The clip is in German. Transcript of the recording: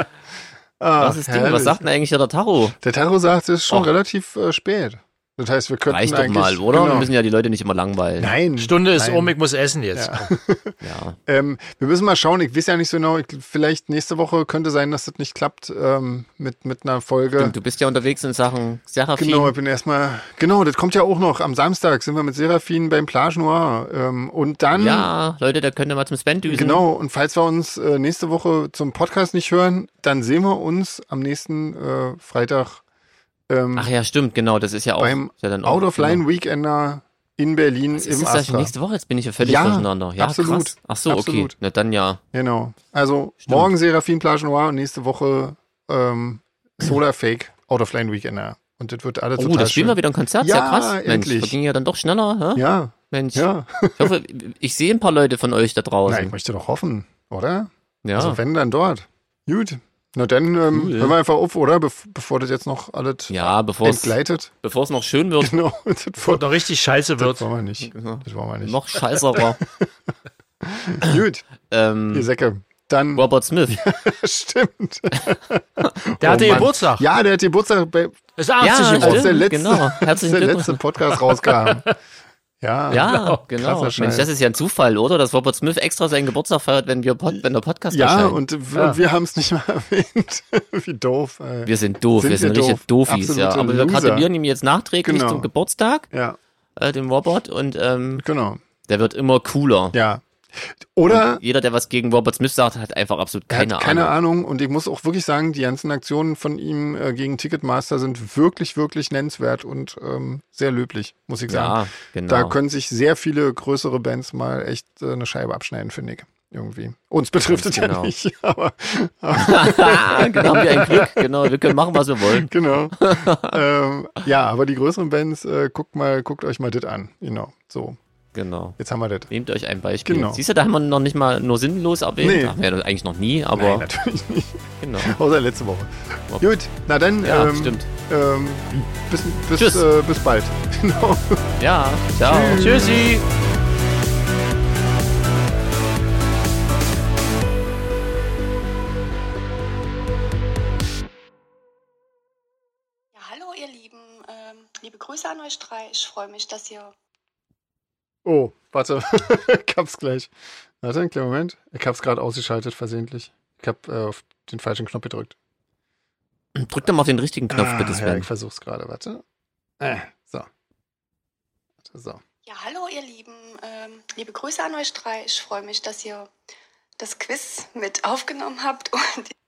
Ah, Was ist Ding? herrlich. Was sagt denn eigentlich hier der Tarot? Der Tarot sagt, es ist schon Och. relativ äh, spät. Das heißt, wir könnten Reicht doch eigentlich... mal, oder? Wir Genau. müssen ja die Leute nicht immer langweilen. Nein. Stunde ist nein. um, ich muss essen jetzt. Ja. Ähm, wir müssen mal schauen, ich weiß ja nicht so genau, ich, vielleicht nächste Woche könnte sein, dass das nicht klappt ähm, mit, mit einer Folge. Du bist ja unterwegs in Sachen Serafin. Genau, ich bin erstmal, genau, das kommt ja auch noch. Am Samstag sind wir mit Serafin beim Plage Noir. Ähm, und dann, Hm. Ja, Leute, da könnt ihr mal zum Sven düsen. genau, und falls wir uns äh, nächste Woche zum Podcast nicht hören, dann sehen wir uns am nächsten äh, Freitag ähm, Ach ja, stimmt, genau. Das ist ja auch. beim ist ja dann auch, Out of Line Weekender in Berlin im Genau. ist Genau. das Astra. denn nächste Woche? Jetzt bin ich ja völlig Ja, durcheinander. Ja, absolut. Krass. Ach so, Absolut. okay. Na dann ja. Genau. Also Stimmt. morgen Serafin Plage Noir und nächste Woche ähm, Solar Fake Out of Line Weekender. Und das wird alles Oh, total da spielen schön. wir wieder ein Konzert. Ja, Ja, krass. endlich. Mensch, das ging ja dann doch schneller. Hä? Ja, Mensch, ja. ich hoffe, ich sehe ein paar Leute von euch da draußen. Na, ich möchte doch hoffen, oder? ja. Also wenn, dann dort. Gut. Na dann ähm, Cool. hören wir einfach auf, oder? Bef bevor das jetzt noch alles ja, bevor es entgleitet. bevor es noch schön wird, Genau. Das, Und wollen- noch richtig scheiße das wird. wollen wir nicht. Das wollen wir nicht. noch scheißerer. Gut, ihr ähm, Säcke. Dann, Robert Smith. stimmt. Der hatte Oh Mann. Geburtstag. Ja, der hat Geburtstag, bei, Ist 80 stimmt, Uhr. Aus der letzten- genau. als Herzlichen der Glückwunsch. letzte Podcast rauskam. Ja, Ja, genau. Krasser Scheiß. Mensch, das ist ja ein Zufall, oder? Dass Robert Smith extra seinen Geburtstag feiert, wenn, wir Pod wenn der Podcast Ja, erscheint. und, w- Ja. und wir haben es nicht mal erwähnt. Wie doof. Ey. wir sind doof, Sind wir sind wir richtig doof. Doofies, ja. Absolute Aber wir Loser. gratulieren ihm jetzt nachträglich Genau. zum Geburtstag, Ja, äh, dem Robert, und ähm, genau. der wird immer cooler. Ja. Oder Jeder, der was gegen Robert Smith sagt, hat einfach absolut er keine, hat keine Ahnung. Ahnung. Und ich muss auch wirklich sagen, die ganzen Aktionen von ihm äh, gegen Ticketmaster sind wirklich, wirklich nennenswert und ähm, sehr löblich, muss ich sagen. Ja, genau. Da können sich sehr viele größere Bands mal echt äh, eine Scheibe abschneiden, finde ich. Irgendwie. Uns betrifft es genau. ja nicht, aber genau, haben wir ein Glück. Genau, wir können machen, was wir wollen. genau. ähm, ja, aber die größeren Bands, äh, guckt mal, guckt euch mal das an. Genau. So, Genau. jetzt haben wir das. Nehmt euch ein Beispiel. Genau. Siehst du, da haben wir noch nicht mal nur sinnlos erwähnt. Nee. Haben wir ja eigentlich noch nie, aber Nein, natürlich nicht. genau. Außer letzte Woche. Gut, na dann. Ja, ähm, stimmt. Ähm, bis, bis, Tschüss. äh, bis bald. Genau. Ja, ciao. Tschüssi. Ja, hallo ihr Lieben. Ähm, liebe Grüße an euch drei. Ich freue mich, dass ihr Oh, warte. ich hab's gleich. Warte, einen kleinen Moment. Ich hab's gerade ausgeschaltet, versehentlich. Ich hab äh, auf den falschen Knopf gedrückt. Drück doch mal auf den richtigen Knopf, Ah, bitte, Ja, Sven. ich versuch's gerade, warte. Äh, so. Warte, so. Ja, hallo ihr Lieben. Ähm, liebe Grüße an euch drei. Ich freue mich, dass ihr das Quiz mit aufgenommen habt. Und